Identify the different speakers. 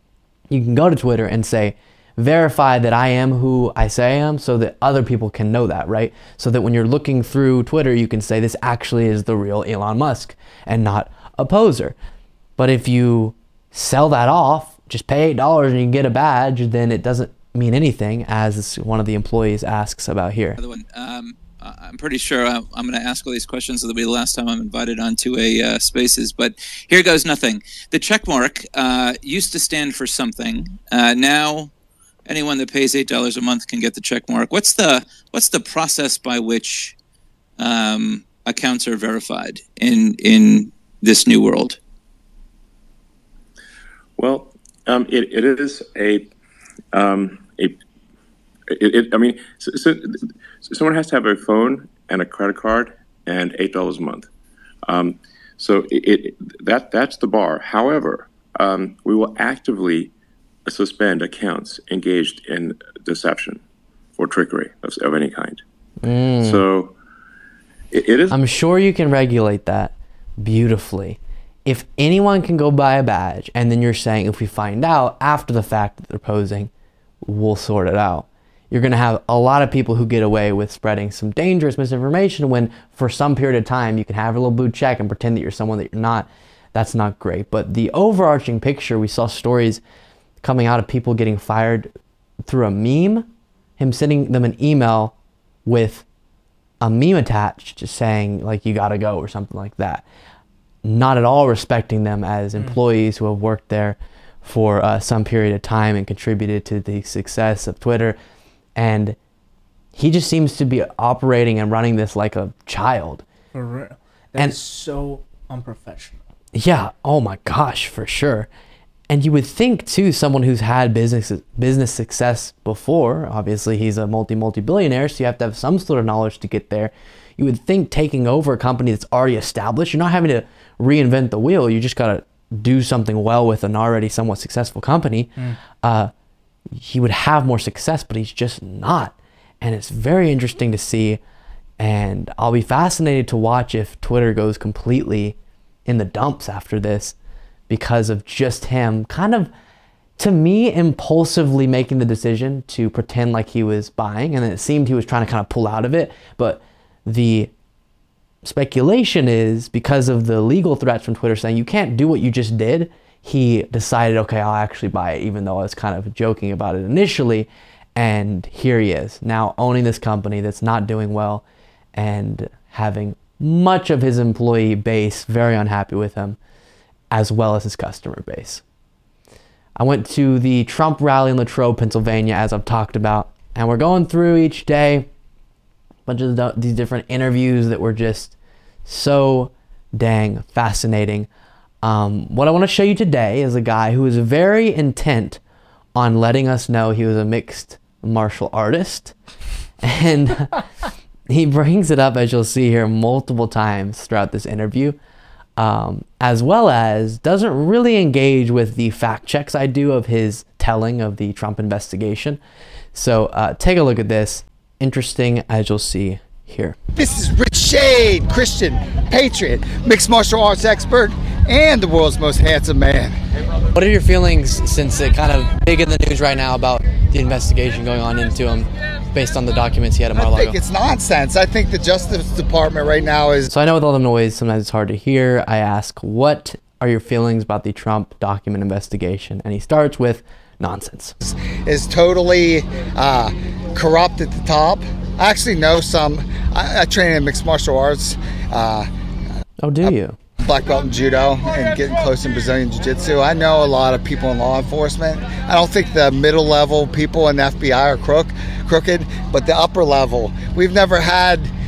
Speaker 1: you can go to Twitter and say, verify that I am who I say I am so that other people can know that, right? So that when you're looking through Twitter, you can say this actually is the real Elon Musk and not a poser. But if you sell that off, just pay $8 and you get a badge, then it doesn't mean anything, as one of the employees asks about here.
Speaker 2: Um, I'm pretty sure I'm, I'm going to ask all these questions. It'll be the last time I'm invited onto a uh, Spaces, but here goes nothing. The check mark uh, used to stand for something. Uh, now anyone that pays eight dollars a month can get the check mark. What's the what's the process by which um, accounts are verified in in this new world?
Speaker 3: Well, um, it, it is a um, a it, it, I mean, so, so, someone has to have a phone and a credit card and eight dollars a month. Um, so it, that that's the bar. However, um, we will actively suspend accounts engaged in deception or trickery of, of any kind.
Speaker 1: Mm.
Speaker 3: So it, it is.
Speaker 1: I'm sure you can regulate that beautifully. If anyone can go buy a badge, and then you're saying if we find out after the fact that they're posing, we'll sort it out. You're going to have a lot of people who get away with spreading some dangerous misinformation when, for some period of time, you can have a little blue check and pretend that you're someone that you're not. That's not great. But the overarching picture, we saw stories coming out of people getting fired through a meme, him sending them an email with a meme attached just saying like you got to go or something like that. not at all respecting them as employees who have worked there for uh, some period of time and contributed to the success of Twitter. And he just seems to be operating and running this like a child.
Speaker 4: For real. That
Speaker 1: And-
Speaker 4: so unprofessional.
Speaker 1: Yeah. Oh my gosh, for sure. And you would think too, someone who's had business business success before. Obviously, he's a multi multi billionaire, so you have to have some sort of knowledge to get there. You would think taking over a company that's already established, you're not having to reinvent the wheel. You just gotta do something well with an already somewhat successful company.
Speaker 4: Mm.
Speaker 1: Uh, he would have more success, but he's just not. And it's very interesting to see. And I'll be fascinated to watch if Twitter goes completely in the dumps after this because of just him kind of, to me, impulsively making the decision to pretend like he was buying. And it seemed he was trying to kind of pull out of it. But the speculation is because of the legal threats from Twitter saying you can't do what you just did, he decided, okay, I'll actually buy it, even though I was kind of joking about it initially. And here he is, now owning this company that's not doing well and having much of his employee base very unhappy with him, as well as his customer base. I went to the Trump rally in Latrobe, Pennsylvania, as I've talked about, and we're going through each day a bunch of the, these different interviews that were just so dang fascinating. Um, what I want to show you today is a guy who is very intent on letting us know he was a mixed martial artist. And he brings it up, as you'll see here, multiple times throughout this interview, um, as well as doesn't really engage with the fact checks I do of his telling of the Trump investigation. So uh, take a look at this. Interesting, as you'll see here.
Speaker 5: This is Rich Shade, Christian, patriot, mixed martial arts expert, and the world's most handsome man.
Speaker 1: What are your feelings since it kind of big in the news right now about the investigation going on into him based on the documents he had at
Speaker 5: I
Speaker 1: Mar-a-Lago?
Speaker 5: think it's nonsense. I think the Justice Department right now is
Speaker 1: So I know with all the noise, sometimes it's hard to hear. I ask, what are your feelings about the Trump document investigation? And he starts with nonsense.
Speaker 5: is totally uh, corrupt at the top. I actually know some. I, I train in mixed martial arts. Uh,
Speaker 1: oh, do you?
Speaker 5: Black belt in judo and getting close in Brazilian jiu-jitsu. I know a lot of people in law enforcement. I don't think the middle level people in the FBI are crook, crooked, but the upper level. We've never had